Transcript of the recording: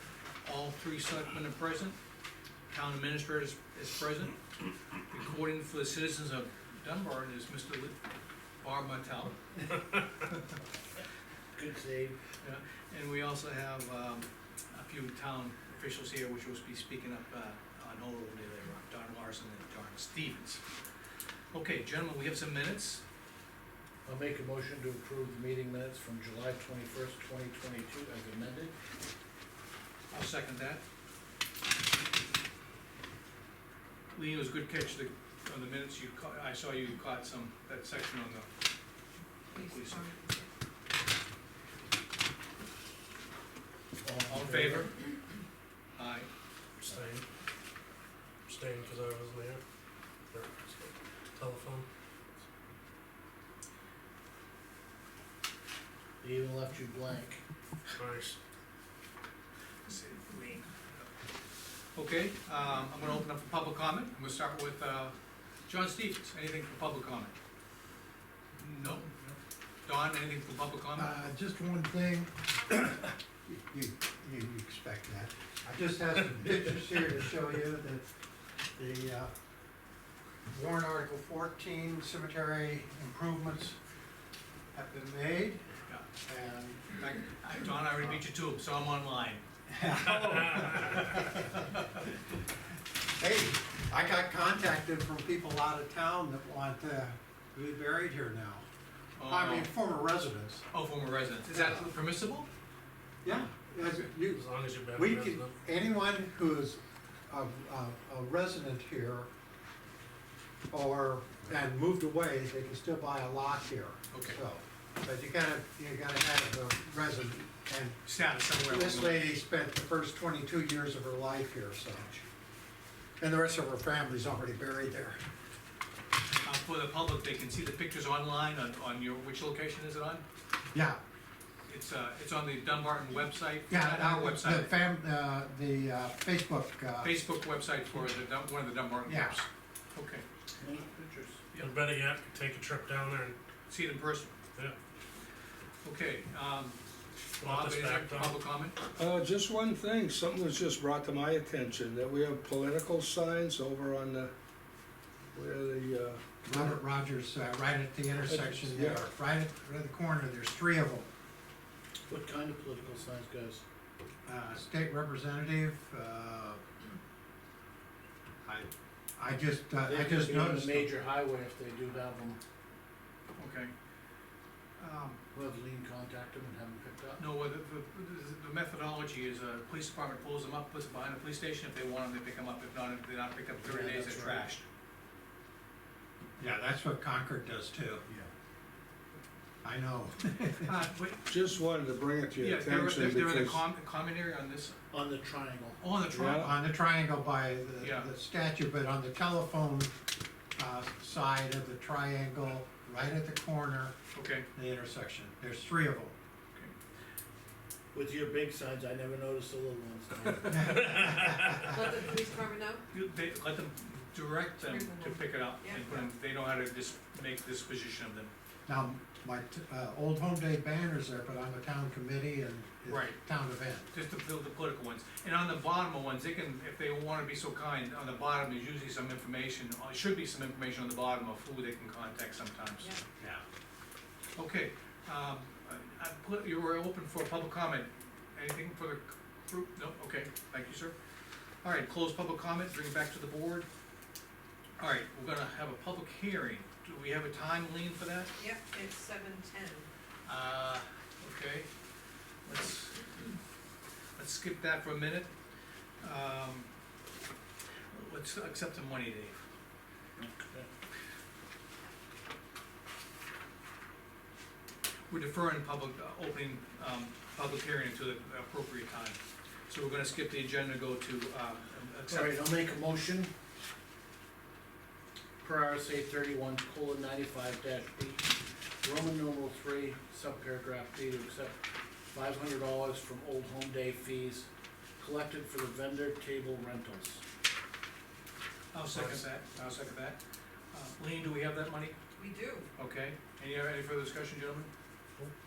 All three selectmen are present, town administrator is, is present. Recording for the citizens of Dunbar is Mr. Lee- Bob Martell. Good save. Yeah, and we also have, um, a few town officials here which will be speaking up, uh, on hold over there, Don Larson and Don Stevens. Okay, gentlemen, we have some minutes, I'll make a motion to approve the meeting minutes from July twenty-first, twenty twenty-two as amended. I'll second that. Lean, it was a good catch, the, on the minutes you caught, I saw you caught some, that section on the, Please. all in favor? Aye, Abstain. Abstain because I wasn't there. Or, so, Telephone. They even left you blank. Nice. Say, Lean. Okay, um, I'm gonna open up for public comment, I'm gonna start with, uh, John Stevens, anything for public comment? No. Don, anything for public comment? Uh, just one thing, you, you you expect that. I just have some pictures here to show you that the, uh, warrant article fourteen cemetery improvements have been made Yeah. and. In fact, Don, I already beat you to him, so I'm online. Hey, I got contacted from people out of town that want to be buried here now. I mean, Oh, former residents. Oh, former residents, is that permissible? Yeah, as you, As long as you're back We resident. can, anyone who's a, a, a resident here or, and moved away, they can still buy a lot here, Okay. so. But you gotta, you gotta have a resident, and Status somewhere. this lady spent the first twenty-two years of her life here, so. And the rest of her family's already buried there. Uh, For the public, they can see the pictures online on, on your, which location is it on? Yeah, It's, uh, it's on the Dunbarton website. yeah, not now, Our the website, fam, uh, the uh, Facebook, uh, Facebook website for the, Dun- one of the Dunbarton Yeah. groups. Okay, Any pictures? And better yet, take a trip down there and, see it in person. yeah. Okay, um, Want Bob, this is there back down? public comment? Uh, just one thing, something was just brought to my attention, that we have political signs over on the, where the, uh, Robert Rogers, uh, right at the intersection there, Yeah. right at, right at the corner, there's three of them. What kind of political signs, guys? uh, state representative, uh, I, I just, uh, They I could just be on the noticed. them. Major highway if they do have them, Okay. Um, we'll have Lean contact them and have them picked up. No, well, the, the- the methodology is, uh, police department pulls them up, puts them behind a police station, if they want them, they pick them up, if not, if they not pick up thirty Yeah, days, they're that's right. trashed. Yeah, that's what Concord does too, Yeah. I know. Uh, but, just wanted to bring it to yeah, your they're, attention they're they're in the because. com- common area on this, On the triangle. oh, on the truck. Yeah. On the triangle by Yeah. the, the statue, but on the telephone, uh, side of the triangle, right at the corner, okay. the intersection, there's three of them. With your big signs, I never noticed the little ones. Let the police department know? You- They, let them, direct them to pick it up and put them, they know how to dis, make disposition of them. Now, my, t- uh, Old Home Day banner's there, but I'm a town committee and it's Right. a town event. Just to build the political ones, and on the bottom of ones, they can, if they wanna be so kind, on the bottom is usually some information, or should be some information on the bottom of who they can contact sometimes. Yeah. Yeah. Okay, um, I, I put, you were open for public comment, anything for the group? No, okay, thank you, sir. All right, close public comment, bring it back to the board. All right, we're gonna have a public hearing, do we have a time lean for that? Yep, it's seven ten. Uh, okay, let's, let's skip that for a minute. Um, let's accept the money, Dave. We're deferring public, uh, opening, um, public hearing to the appropriate time. So we're gonna skip the agenda, go to, um, accept, Alright, I'll make a motion. Per RSA thirty-one, colon ninety-five dash B, Roman numeral three, subparagraph B, to accept five hundred dollars from Old Home Day fees collected for the vendor table rentals. I'll second that, I'll second that. Uh, Lean, do we have that money? uh, We do. Okay, any, any further discussion, gentlemen?